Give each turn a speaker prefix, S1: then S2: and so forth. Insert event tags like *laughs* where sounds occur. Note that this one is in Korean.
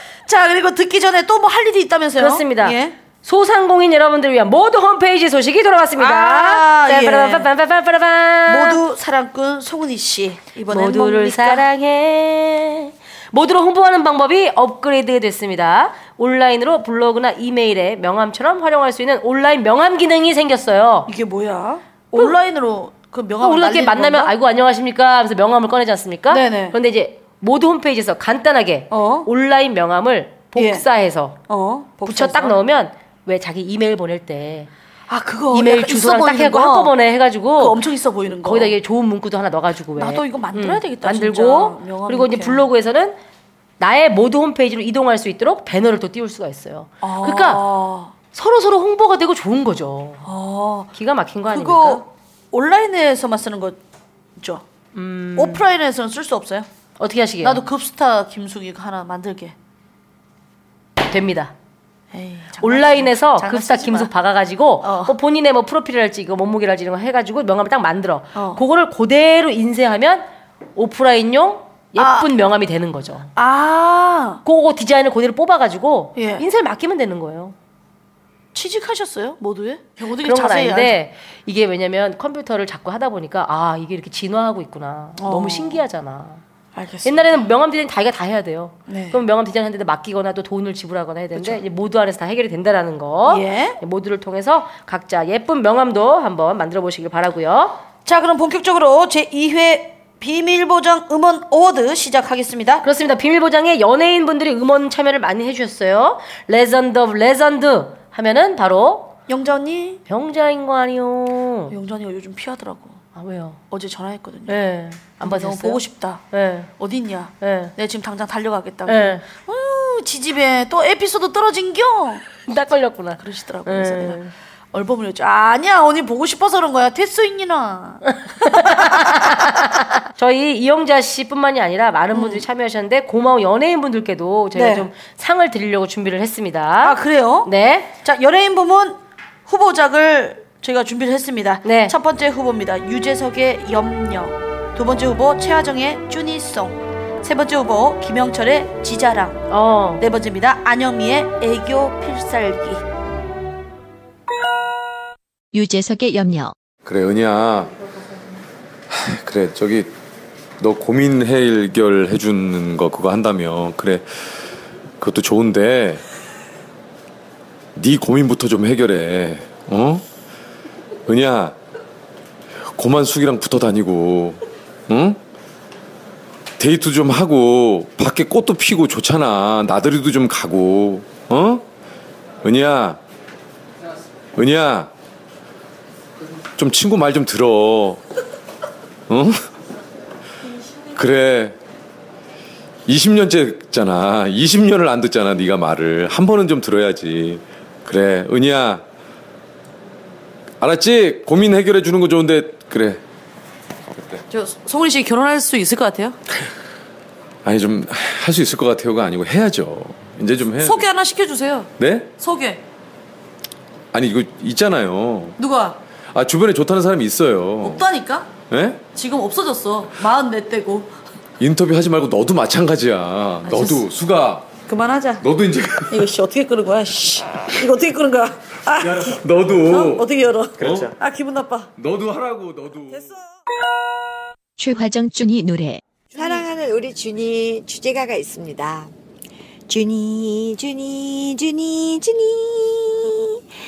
S1: 자, 그리고 듣기 전에 또 뭐 할 일이 있다면서요?
S2: 그렇습니다.
S1: 예.
S2: 소상공인 여러분들을 위한 모두 홈페이지 소식이 돌아왔습니다.
S1: 아, 예.
S2: 빰빠라밤빰빰빰빰빰.
S1: 모두 사랑꾼 송은이 씨 이번엔
S2: 모두를
S1: 뭡니까?
S2: 사랑해. 모두로 홍보하는 방법이 업그레이드 됐습니다. 온라인으로 블로그나 이메일에 명함처럼 활용할 수 있는 온라인 명함 기능이 생겼어요.
S1: 이게 뭐야? 온라인으로 그 명함
S2: 어, 우리가 이렇게 만나면 아이고 안녕하십니까 하면서 명함을 꺼내지 않습니까?
S1: 네네.
S2: 그런데 이제 모두 홈페이지에서 간단하게
S1: 어.
S2: 온라인 명함을
S1: 예.
S2: 복사해서
S1: 어
S2: 붙여 딱 넣으면 왜 자기 이메일 보낼 때
S1: 아 그거
S2: 이메일
S1: 약간 있어
S2: 주소랑 딱
S1: 보이는
S2: 해고
S1: 거.
S2: 한꺼번에
S1: 그거
S2: 해가지고
S1: 엄청 있어 보이는 거
S2: 거기다 이게 좋은 문구도 하나 넣어가지고 왜 음,
S1: 나도 이거 만들어야 되겠다,
S2: 만들고
S1: 진짜. 명함
S2: 그리고 이제
S1: 이렇게.
S2: 블로그에서는 나의 모두 홈페이지로 이동할 수 있도록 배너를 또 띄울 수가 있어요.
S1: 아,
S2: 그러니까 서로 서로 홍보가 되고 좋은 거죠.
S1: 아,
S2: 기가 막힌 거 아닙니까?
S1: 그거 온라인에서만 쓰는 거죠 오프라인에서는 쓸 수 없어요
S2: 음. 어떻게 하시게요?
S1: 나도 급스타 김숙이 하나 만들게
S2: 됩니다.
S1: 에이, 장난치지
S2: 온라인에서
S1: 마.
S2: 급사
S1: 장난치지 마.
S2: 김숙 박아가지고
S1: 어.
S2: 뭐 본인의 뭐 프로필이랄지 이거 몸무게랄지 이런 거 해가지고 명함을 딱 만들어.
S1: 어.
S2: 그거를 그대로 인쇄하면 오프라인용 예쁜 명함이 되는 거죠.
S1: 아
S2: 그거 디자인을 그대로 뽑아가지고
S1: 예.
S2: 인쇄를 맡기면 되는 거예요.
S1: 취직하셨어요? 모두에? 야, 어떻게
S2: 그런 건
S1: 자세히 알지?
S2: 아닌데 이게 왜냐면 컴퓨터를 자꾸 하다 보니까 아 이게 이렇게 진화하고 있구나.
S1: 어.
S2: 너무 신기하잖아.
S1: 알겠습니다.
S2: 옛날에는 명함 디자인 자기가 다 해야 돼요.
S1: 네.
S2: 그럼 명함 디자인한테 맡기거나 또 돈을 지불하거나 해야 되는데 이제 모두 안에서 다 해결이 된다라는 거.
S1: 예.
S2: 어? 네, 모두를 통해서 각자 예쁜 명함도 한번 만들어 보시길 바라고요.
S1: 자, 그럼 본격적으로 제 2회 비밀보장 음원 어워드 시작하겠습니다.
S2: 그렇습니다. 비밀보장에 연예인분들이 음원 참여를 많이 해주셨어요. 레전드 오브 레전드 하면은 바로
S1: 영자 언니.
S2: 병자인 거 아니요.
S1: 영자 언니가 요즘 피하더라고.
S2: 아 왜요?
S1: 어제 전화했거든요.
S2: 예. 네. 안
S1: 언니 너무
S2: 받으셨어요?
S1: 보고 싶다.
S2: 예.
S1: 어디 있냐?
S2: 예.
S1: 내가 지금 당장 달려가겠다.
S2: 예.
S1: 우, 지집에 또 에피소드 떨어진겨.
S2: *laughs* 딱 걸렸구나.
S1: 그러시더라고.
S2: 예.
S1: 그래서 내가 얼버무렸죠. 아니야, 언니 보고 싶어서 그런 거야. 됐어, 인이나.
S2: 저희 이영자 씨뿐만이 아니라 많은 분들이 참여하셨는데 고마운 연예인분들께도
S1: 음.
S2: 저희가
S1: 네.
S2: 좀 상을 드리려고 준비를 했습니다.
S1: 아, 그래요?
S2: 네.
S1: 자, 연예인 부문 후보작을 저희가 준비를 했습니다.
S2: 네.
S1: 첫 번째 후보입니다. 유재석의 염려. 두 번째 후보 최하정의 쭈니송. 세 번째 후보 김영철의 지자랑.
S2: 어.
S1: 네 번째입니다. 안영미의 애교 필살기.
S3: 유재석의 염려.
S4: 그래 은희야 하, 그래 저기 너 고민 해결 해주는 거 그거 한다며 그래 그것도 좋은데 네 고민부터 좀 해결해 어 은희야 고만숙이랑 붙어 다니고 응 데이트 좀 하고 밖에 꽃도 피고 좋잖아 나들이도 좀 가고 어 은희야 은희야 좀 친구 말 좀 들어. 응? 그래. 20년째잖아. 20년을 안 듣잖아, 네가 말을. 한 번은 좀 들어야지. 그래, 은희야. 알았지? 고민 해결해 주는 거 좋은데 그래.
S1: 저 성훈 씨 결혼할 수 있을 것 같아요?
S4: 아니 좀 할 수 있을 것 같아요가 아니고 해야죠. 이제 좀 해.
S1: 소개 하나 시켜주세요.
S4: 네?
S1: 소개.
S4: 아니 이거 있잖아요.
S1: 누가?
S4: 아 주변에 좋다는 사람이 있어요.
S1: 없다니까?
S4: 네?
S1: 지금 없어졌어. 마흔 넷 되고.
S4: 인터뷰 하지 말고 너도 마찬가지야. 너도 수가
S1: 그만하자.
S4: 너도 이제
S1: 이거 씨 어떻게 끄는 거야? 씨. 이거 어떻게 끄는 거야? 아,
S4: 너도
S1: 어떻게 열어?
S4: 그렇죠.
S1: 아 기분 나빠.
S4: 너도 하라고 너도
S3: 최화정 준이 노래.
S5: 사랑하는 우리 준이 주제가가 있습니다. 준이 준이 준이 준이